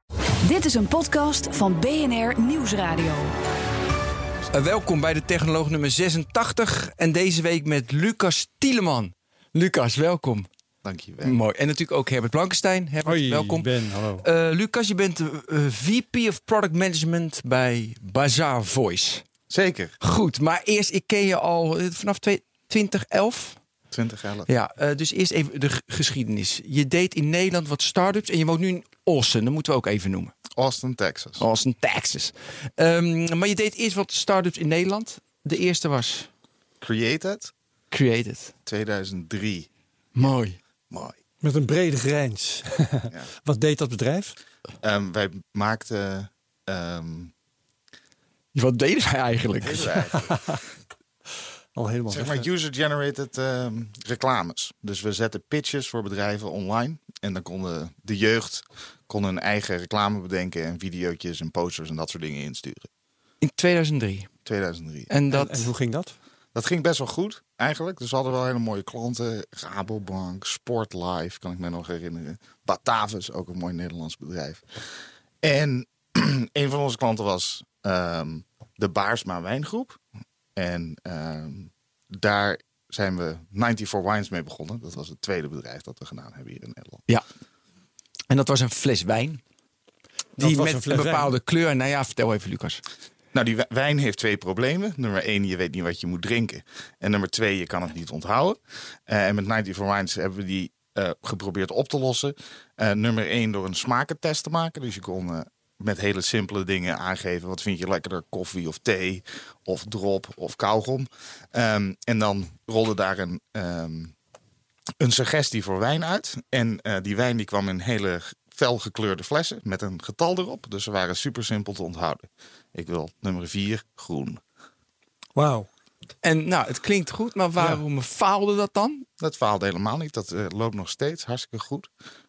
Dit is een podcast van BNR Nieuwsradio. Eh, welkom bij de Technoloog nummer 86 en deze week met Lucas Tieleman. Lucas, welkom. Dankjewel. Mm. Mooi. En natuurlijk ook Herbert Blankenstein. Herbert, Hoi, welkom. Ben, hallo. Eh, Lucas, je bent eh, eh, VP of Product Management bij Bazaar Voice. Zeker, Goed, maar eerst, ik ken je al eh, vanaf twee- 2011. 2011. Ja, eh, dus eerst even de g- geschiedenis. Je deed in Nederland wat start-ups en je woont nu in Austin. Dat moeten we ook even noemen. Austin, Texas. Austin, Texas. Ehm, maar je deed eerst wat start-ups in Nederland. De eerste was Created, Created. 2003. Mooi. Mooi. Met een brede grijns. Ja. Wat deed dat bedrijf? Ehm, wij maakten... ehm, Wat deden wij eigenlijk? deden we eigenlijk, Al helemaal zeg weg. maar user-generated ehm, reclames. Dus we zetten pitches voor bedrijven online. En dan konden de jeugd kon hun eigen reclame bedenken... en videootjes en posters en dat soort dingen insturen. In 2003. 2003. En dat... En hoe ging dat? Dat ging best wel goed, eigenlijk. Dus we hadden wel hele mooie klanten. Rabobank, Sportlife, kan ik me nog herinneren. Batavus, ook een mooi Nederlands bedrijf. En een van onze klanten was ehm, de Baarsma Wijngroep. En ehm, daar zijn we 94 Wines mee begonnen. Dat was het tweede bedrijf dat we gedaan hebben hier in Nederland. Ja. En dat was een fles wijn. Die was met een een, fles bepaalde wijn. kleur. Nou ja, vertel even, Lucas. Nou, die wi- wijn heeft twee problemen. Nummer één, je weet niet wat je moet drinken. En nummer twee, je kan het niet onthouden. Eh, en met 94 Wines hebben we die eh, geprobeerd op te lossen. Eh, nummer één, door een smakentest te maken. Dus je kon eh, met hele simpele dingen aangeven... wat vind je lekkerder, koffie of thee, of drop of kauwgom. Ehm, en dan rolde daar een... ehm, een suggestie voor wijn uit. En eh, die wijn die kwam in hele felgekleurde flessen met een getal erop. Dus ze waren super simpel te onthouden. Ik wil nummer 4 groen. Wauw. En nou, het klinkt goed, maar waarom faalde dat dan? Dat faalde helemaal niet. Dat eh, loopt nog steeds hartstikke goed.